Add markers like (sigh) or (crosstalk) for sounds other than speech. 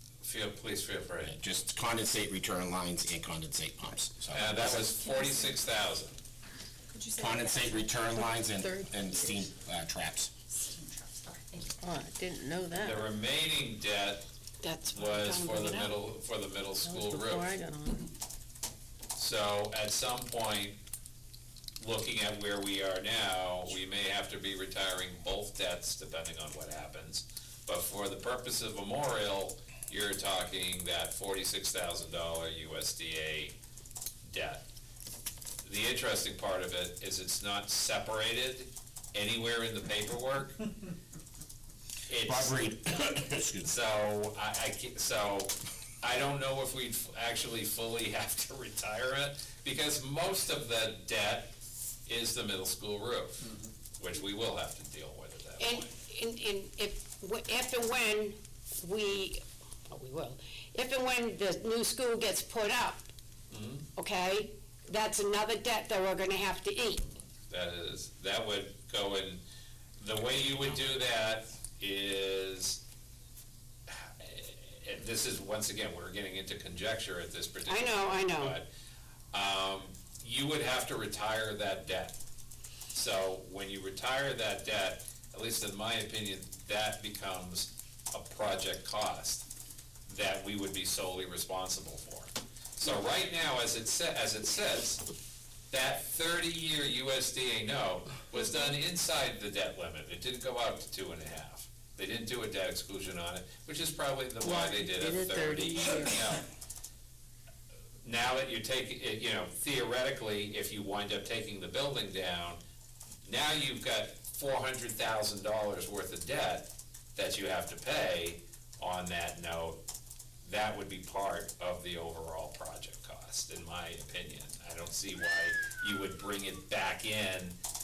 feel, please feel free. Yeah, Just condensate return lines and condensate pumps. So And Uh, that was 46,000. Could you say that? Condensate return lines and, Third. and steam uh, traps. (coughs) Steam truck, sorry, thank you. Oh, I didn't know The that. remaining debt That's what I'm was trying to for bring the it up. middle, for the middle That school was roof. before I got on. So at some point, looking at where we are now, we may have to be retiring both debts depending on what happens. But for the purpose of memorial, you're talking that forty-six thousand dollar USDA debt. The interesting part of it is it's not separated anywhere in the paperwork. Bob It's, Reed. Excuse so I, I ca- so I don't know if we'd f- actually fully (laughs) have to retire it because most of the debt is the middle school roof, which we will have to deal with at that And, point. and, and if, w- if and when we, oh, we will, if and when the new school gets put up, okay, that's another debt that we're gonna have to eat. That is, that would go in, the way you would do that is, (sighs) and this is, once again, we're getting into conjecture at this particular. I know, I know. point, But, um, you would have to retire that debt. So when you retire that debt, at least in my opinion, that becomes a project cost that we would be solely responsible for. So right now, as it sa- as it says, that thirty-year USDA note was done inside the debt limit. It didn't go out to two and a half. They didn't do a debt exclusion on it, which is probably the why they did Did a it 30 thirty-year note. Now that you take, it- you know, theoretically, if you wind up taking the building down, now you've got four hundred thousand dollars worth of debt that you have to pay on that note. That would be part of the overall project cost, in my opinion. I don't see why you would bring it back in